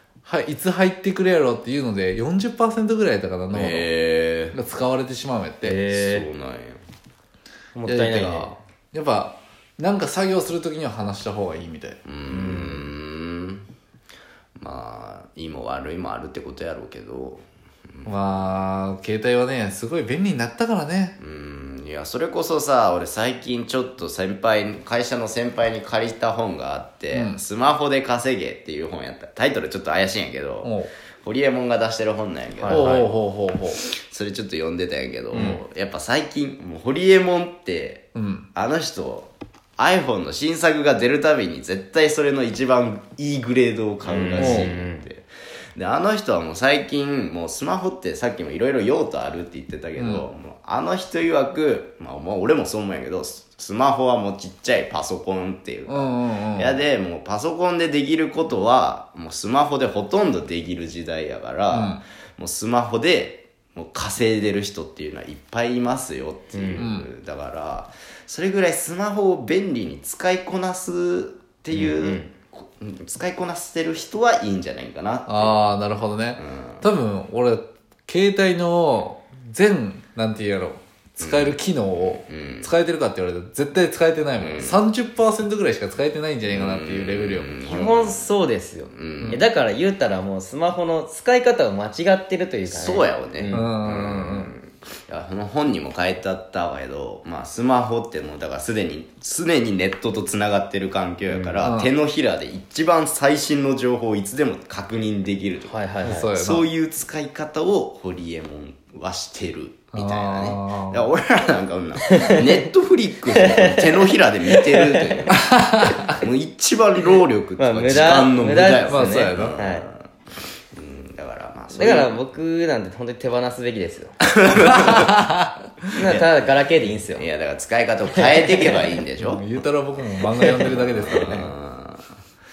はいいつ入ってくれやろっていうので40%ぐらいだからのへが使われてしまうんやって、ええそうなんやー、もったいないやだねからやっぱなんか作業するときには話した方がいいみたい、うんまあいいも悪いもあるってことやろうけどまあ携帯はねすごい便利になったからねうんいやそれこそさ俺最近ちょっと先輩会社の先輩に借りた本があって「スマホで稼げ」っていう本やったタイトルちょっと怪しいんやけおどうホリエモンが出してる本なんやけど、ほうほうほうほうほそれちょっと読んでたんやけど、やっぱ最近もうホリエモンって、ううんあの人 iPhone の新作が出るたびに絶対それの一番いいグレードを買うらしいって、であの人はもう最近もうスマホってさっきもいろいろ用途あるって言ってたけど、もうあの人曰く、まあ、もう俺もそう思うんやけどススマホはもうちっちゃいパソコンっていううんうんうんいやでもうパソコンでできることはもうスマホでほとんどできる時代やから、もうスマホでもう稼いでる人っていうのはいっぱいいますよっていう、だからそれぐらいスマホを便利に使いこなすっていう、こうん使いこなせる人はいいんじゃないかなああなるほどね、多分俺携帯の全なんて言うやろ使える機能を使えてるかって言われたら絶対使えてないもん、30%ぐらいしか使えてないんじゃないかなっていうレベルよ、基本そうですよ、えだから言うたらもうスマホの使い方を間違ってるというか、ね、そうやわね、うんうんうんいやこの本にも書いてあったけど、まあ、スマホってもうだからすでに常にネットとつながってる環境やから、手のひらで一番最新の情報をいつでも確認できるとか、はいはいはいそうやなそういう使い方をホリエモンはしてるみたいなねあーだから俺らなんかこんなネットフリックスを手のひらで見てるというもう一番労力とまあか無時駄間の無駄や無駄わっねすね、うんはいうんだからまあそうだいうから僕なんて本当に手放すべきですよ なんかただガラケーでいいんですよいやだから使い方を変えていけばいいんでしょもう言うたら僕も漫画読んでるだけですからねだか